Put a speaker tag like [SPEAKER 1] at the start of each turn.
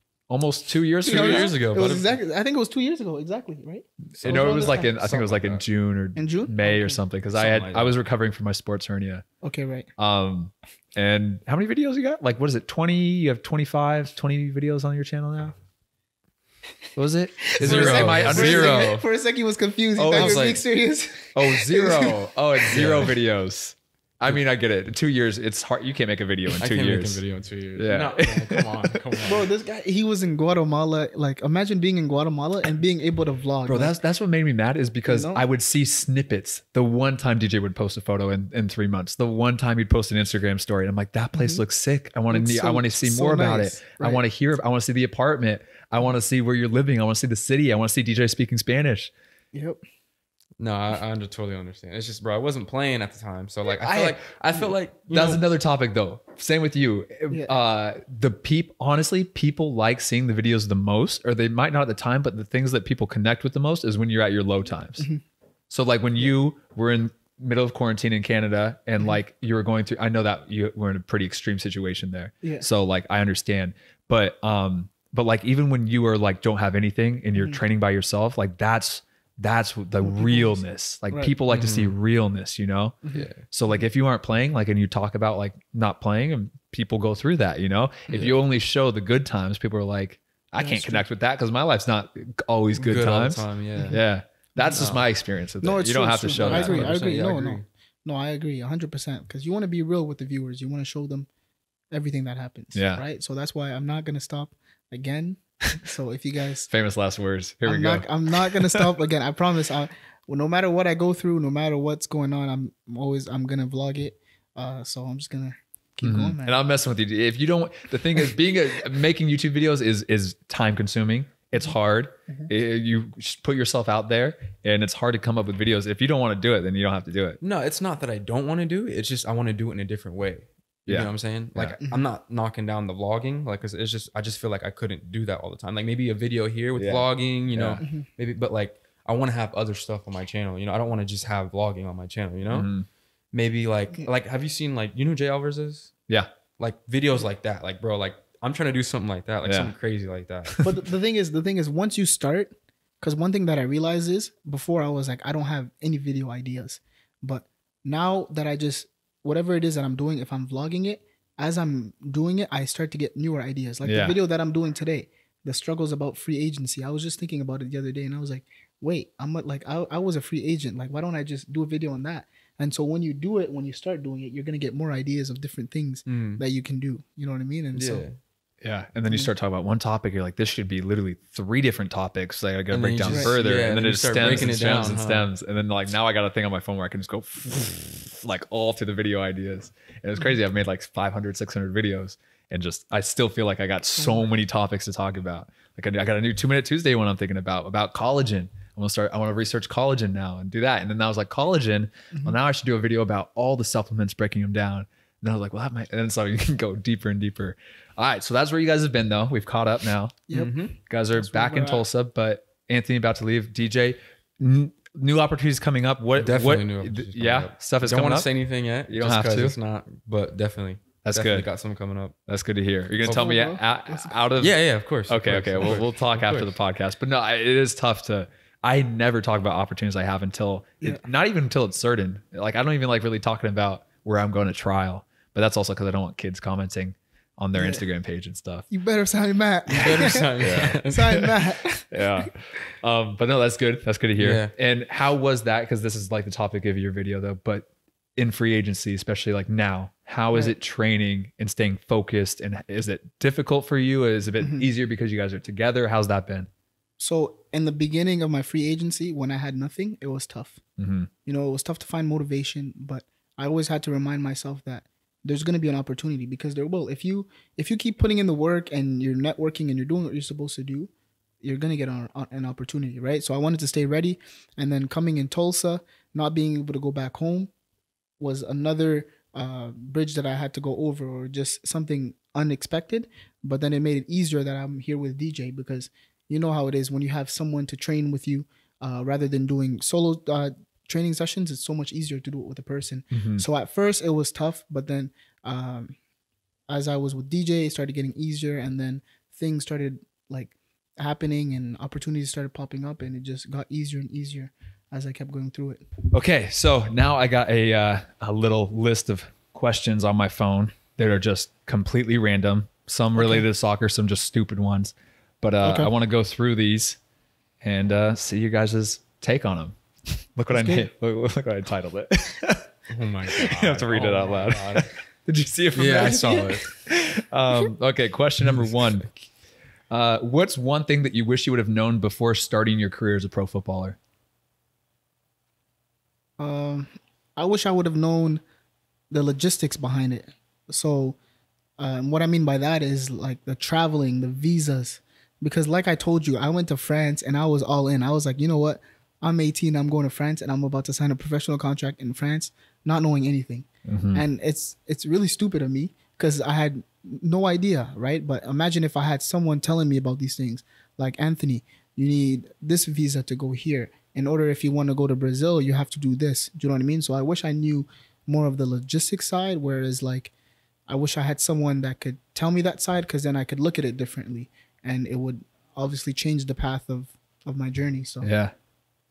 [SPEAKER 1] almost two years
[SPEAKER 2] Two
[SPEAKER 1] ago.
[SPEAKER 2] years ago,
[SPEAKER 3] It was
[SPEAKER 2] but-
[SPEAKER 3] exactly. I think it was two years ago. Exactly. Right.
[SPEAKER 1] You know, it was like
[SPEAKER 3] time.
[SPEAKER 1] in I think it was like in June or
[SPEAKER 3] In June?
[SPEAKER 1] May or something because I had
[SPEAKER 2] like
[SPEAKER 1] I was recovering from my sports hernia.
[SPEAKER 3] Okay. Right.
[SPEAKER 1] Um, and how many videos you got? Like, what is it? 20? You have 25, 20 videos on your channel now? What was it? Is
[SPEAKER 2] Zero.
[SPEAKER 1] it, am I
[SPEAKER 2] For a
[SPEAKER 1] under
[SPEAKER 2] second-
[SPEAKER 1] zero?
[SPEAKER 3] For a second, he was confused. He
[SPEAKER 1] Oh,
[SPEAKER 3] thought
[SPEAKER 1] I
[SPEAKER 3] you
[SPEAKER 1] was
[SPEAKER 3] were being
[SPEAKER 2] like-
[SPEAKER 3] serious.
[SPEAKER 1] Oh, zero. Oh, it's zero videos. I mean, I get it. Two years, it's hard. You can't make a video in
[SPEAKER 2] I
[SPEAKER 1] two
[SPEAKER 2] can't
[SPEAKER 1] years.
[SPEAKER 2] make a video in two years.
[SPEAKER 1] Yeah.
[SPEAKER 2] No, no, come on, come on.
[SPEAKER 3] Bro, this guy, he was in Guatemala. Like, imagine being in Guatemala and being able to vlog.
[SPEAKER 1] Bro,
[SPEAKER 3] like,
[SPEAKER 1] that's that's what made me mad is because
[SPEAKER 3] You know?
[SPEAKER 1] I would see snippets. The one time DJ would post a photo in, in three months, the one time he'd post an Instagram story, and I'm like, that place looks sick. I want
[SPEAKER 3] Looks
[SPEAKER 1] to, I
[SPEAKER 3] Mm-hmm.
[SPEAKER 1] want to see
[SPEAKER 3] so
[SPEAKER 1] more about
[SPEAKER 3] nice.
[SPEAKER 1] it. I want to hear. I want to see the apartment. I want to see where you're living. I want to see the city. I want to see DJ speaking Spanish.
[SPEAKER 3] Yep.
[SPEAKER 2] No, I, I under, totally understand. It's just, bro, I wasn't playing at the time, so like, I
[SPEAKER 1] I-
[SPEAKER 2] feel like I felt like
[SPEAKER 1] That's
[SPEAKER 2] know,
[SPEAKER 1] another topic though. Same with you.
[SPEAKER 3] Yeah.
[SPEAKER 1] Uh, the peep, honestly, people like seeing the videos the most, or they might not at the time, but the things that people connect with the most is when you're at your low times.
[SPEAKER 3] Mm-hmm.
[SPEAKER 1] So like when you were in middle of quarantine in Canada and
[SPEAKER 3] Mm-hmm.
[SPEAKER 1] like you were going through, I know that you were in a pretty extreme situation there.
[SPEAKER 3] Yeah.
[SPEAKER 1] So like I understand, but um, but like even when you are like don't have anything and
[SPEAKER 3] Mm-hmm.
[SPEAKER 1] you're training by yourself, like that's that's the realness. Like
[SPEAKER 3] Right. Mm-hmm.
[SPEAKER 1] people like to see realness, mm-hmm. you know. Mm-hmm.
[SPEAKER 2] yeah,
[SPEAKER 1] So like if you aren't playing, like and you talk about like not playing, and people go through that, you know. If you only show the good times, people are like, I
[SPEAKER 3] Yeah,
[SPEAKER 1] can't
[SPEAKER 3] that's true.
[SPEAKER 1] connect with that because my life's not always good,
[SPEAKER 2] all the
[SPEAKER 1] times.
[SPEAKER 2] time, yeah. Mm-hmm.
[SPEAKER 1] Yeah, that's just my experience with
[SPEAKER 3] No,
[SPEAKER 1] it.
[SPEAKER 3] it's
[SPEAKER 1] You don't
[SPEAKER 3] true,
[SPEAKER 1] have to show
[SPEAKER 3] true. I agree. I agree.
[SPEAKER 2] yeah, I
[SPEAKER 3] No, no,
[SPEAKER 2] agree.
[SPEAKER 3] no. I agree 100 percent because you want to be real with the viewers. You want to show them everything that happens.
[SPEAKER 1] Yeah.
[SPEAKER 3] Right. So that's why I'm not gonna stop again. So if you guys,
[SPEAKER 1] Famous last words. Here
[SPEAKER 3] I'm
[SPEAKER 1] we go.
[SPEAKER 3] not, I'm not gonna stop again. I promise. I, well, no matter what I go through, no matter what's going on, I'm, I'm always I'm gonna vlog it. Uh, so I'm just gonna keep
[SPEAKER 1] Mhm.
[SPEAKER 3] going, man.
[SPEAKER 1] And I'm messing with you. If you don't, the thing is, being a making YouTube videos is is time consuming. It's hard.
[SPEAKER 3] Mhm.
[SPEAKER 1] It- you just put yourself out there, and it's hard to come up with videos. If you don't want to do it, then you don't have to do it.
[SPEAKER 2] No, it's not that I don't want to do it. It's just I want to do it in a different way. You
[SPEAKER 1] Yeah.
[SPEAKER 2] know what I'm saying? Like
[SPEAKER 3] Yeah.
[SPEAKER 2] I'm not knocking down the vlogging, like 'cause it's just I just feel like I couldn't do that all the time. Like maybe a video here with
[SPEAKER 1] Yeah.
[SPEAKER 2] vlogging, you know,
[SPEAKER 1] Yeah.
[SPEAKER 3] Mhm.
[SPEAKER 2] maybe, but like I want to have other stuff on my channel. You know, I don't want to just have vlogging on my channel. You know,
[SPEAKER 1] Mhm.
[SPEAKER 2] maybe like
[SPEAKER 3] Yeah.
[SPEAKER 2] like have you seen like you know Jay Alvarrez is?
[SPEAKER 1] Yeah.
[SPEAKER 2] Like videos like that, like bro, like I'm trying to do something like that, like
[SPEAKER 1] Yeah.
[SPEAKER 2] something crazy like that.
[SPEAKER 3] but the, the thing is, the thing is, once you start, because one thing that I realized is before I was like, I don't have any video ideas, but now that I just whatever it is that I'm doing, if I'm vlogging it, as I'm doing it, I start to get newer ideas. Like
[SPEAKER 1] Yeah.
[SPEAKER 3] the video that I'm doing today, the struggles about free agency. I was just thinking about it the other day, and I was like, wait, I'm a, like, I, I was a free agent. Like, why don't I just do a video on that? And so when you do it, when you start doing it, you're gonna get more ideas of different things
[SPEAKER 2] Mm.
[SPEAKER 3] that you can do. You know what I mean? And
[SPEAKER 2] Yeah.
[SPEAKER 3] so
[SPEAKER 1] Yeah, and then you mm-hmm. start talking about one topic. You're like, this should be literally three different topics. Like I got to
[SPEAKER 2] And
[SPEAKER 1] break down
[SPEAKER 2] just-
[SPEAKER 1] further,
[SPEAKER 2] yeah,
[SPEAKER 1] and then
[SPEAKER 2] then
[SPEAKER 1] it just stems and stems
[SPEAKER 2] down,
[SPEAKER 1] and
[SPEAKER 2] huh?
[SPEAKER 1] stems, and then like now I got a thing on my phone where I can just go like all through the video ideas. And it's crazy. I've made like 500, 600 videos, and just I still feel like I got so mm-hmm. many topics to talk about. Like I, I got a new Two Minute Tuesday one I'm thinking about about collagen. I'm gonna start. I want to research collagen now and do that. And then I was like, collagen. Well, mm-hmm. now I should do a video about all the supplements, breaking them down. And I was like, well, that might. And so you can go deeper and deeper. All right, so that's where you guys have been though. We've caught up now.
[SPEAKER 3] Yep.
[SPEAKER 2] Mhm.
[SPEAKER 1] You guys are
[SPEAKER 3] That's
[SPEAKER 1] back in
[SPEAKER 3] at.
[SPEAKER 1] Tulsa, but Anthony about to leave. DJ, n- new opportunities coming up. What?
[SPEAKER 2] Definitely
[SPEAKER 1] what,
[SPEAKER 2] new opportunities coming
[SPEAKER 1] Yeah,
[SPEAKER 2] up.
[SPEAKER 1] stuff is
[SPEAKER 2] don't
[SPEAKER 1] coming
[SPEAKER 2] want to say anything yet.
[SPEAKER 1] You don't
[SPEAKER 2] just
[SPEAKER 1] have
[SPEAKER 2] 'cause
[SPEAKER 1] to.
[SPEAKER 2] It's not, but definitely.
[SPEAKER 1] That's
[SPEAKER 2] definitely
[SPEAKER 1] good.
[SPEAKER 2] Got something coming up.
[SPEAKER 1] That's good to hear. You're gonna tell me
[SPEAKER 3] Hopefully,
[SPEAKER 1] out, out of
[SPEAKER 2] Yeah, yeah, of course. of
[SPEAKER 1] Okay,
[SPEAKER 2] course,
[SPEAKER 1] okay. We'll we'll talk after the podcast. But no, I- it is tough to. I never talk about opportunities I have until
[SPEAKER 3] Yeah.
[SPEAKER 1] not even until it's certain. Like I don't even like really talking about where I'm going to trial. But that's also because I don't want kids commenting on their
[SPEAKER 3] Yeah.
[SPEAKER 1] Instagram page and stuff.
[SPEAKER 3] You better sign Matt.
[SPEAKER 2] Better sign, yeah.
[SPEAKER 3] sign Matt.
[SPEAKER 1] yeah. Um, but no, that's good. That's good to hear.
[SPEAKER 2] Yeah.
[SPEAKER 1] And how was that? Because this is like the topic of your video, though. But in free agency, especially like now, how is
[SPEAKER 3] Right.
[SPEAKER 1] it training and staying focused? And is it difficult for you? Is it a bit
[SPEAKER 3] Mhm.
[SPEAKER 1] easier because you guys are together? How's that been?
[SPEAKER 3] So in the beginning of my free agency, when I had nothing, it was tough.
[SPEAKER 1] Mm-hmm.
[SPEAKER 3] You know, it was tough to find motivation, but I always had to remind myself that there's going to be an opportunity because there will. If you if you keep putting in the work and you're networking and you're doing what you're supposed to do, you're going to get an, opportunity, right? So I wanted to stay ready, and then coming in Tulsa, not being able to go back home, was another uh, bridge that I had to go over, or just something unexpected. But then it made it easier that I'm here with DJ because you know how it is when you have someone to train with you, uh, rather than doing solo uh, training sessions. It's so much easier to do it with a person.
[SPEAKER 1] Mm-hmm.
[SPEAKER 3] So at first it was tough, but then um, as I was with DJ, it started getting easier, and then things started like happening, and opportunities started popping up, and it just got easier and easier as I kept going through it.
[SPEAKER 1] Okay, so now I got a uh, a little list of questions on my phone that are just completely random. Some related to soccer, some just stupid ones. But uh,
[SPEAKER 3] Okay.
[SPEAKER 1] I want to go through these and uh, see you guys' take on them. Look what I
[SPEAKER 3] Let's
[SPEAKER 1] made. Look, look what I titled it.
[SPEAKER 2] Oh my god.
[SPEAKER 1] you have to read it
[SPEAKER 2] Oh
[SPEAKER 1] out loud. Did you see it from
[SPEAKER 2] Yeah,
[SPEAKER 1] there?
[SPEAKER 2] I saw it.
[SPEAKER 1] Um, okay, question number one. Uh, what's one thing that you wish you would have known before starting your career as a pro footballer?
[SPEAKER 3] Um, I wish I would have known the logistics behind it. So, um, what I mean by that is like the traveling, the visas, because like I told you, I went to France and I was all in. I was like, you know what? I'm 18. I'm going to France and I'm about to sign a professional contract in France, not knowing anything. Mm-hmm. And it's it's really stupid of me because I had no idea, right? But imagine if I had someone telling me about these things, like Anthony, you need this visa to go here. In order, if you want to go to Brazil, you have to do this. Do you know what I mean? So I wish I knew more of the logistics side. Whereas, like, I wish I had someone that could tell me that side because then I could look at it differently, and it would obviously change the path of of my journey. So
[SPEAKER 1] Yeah.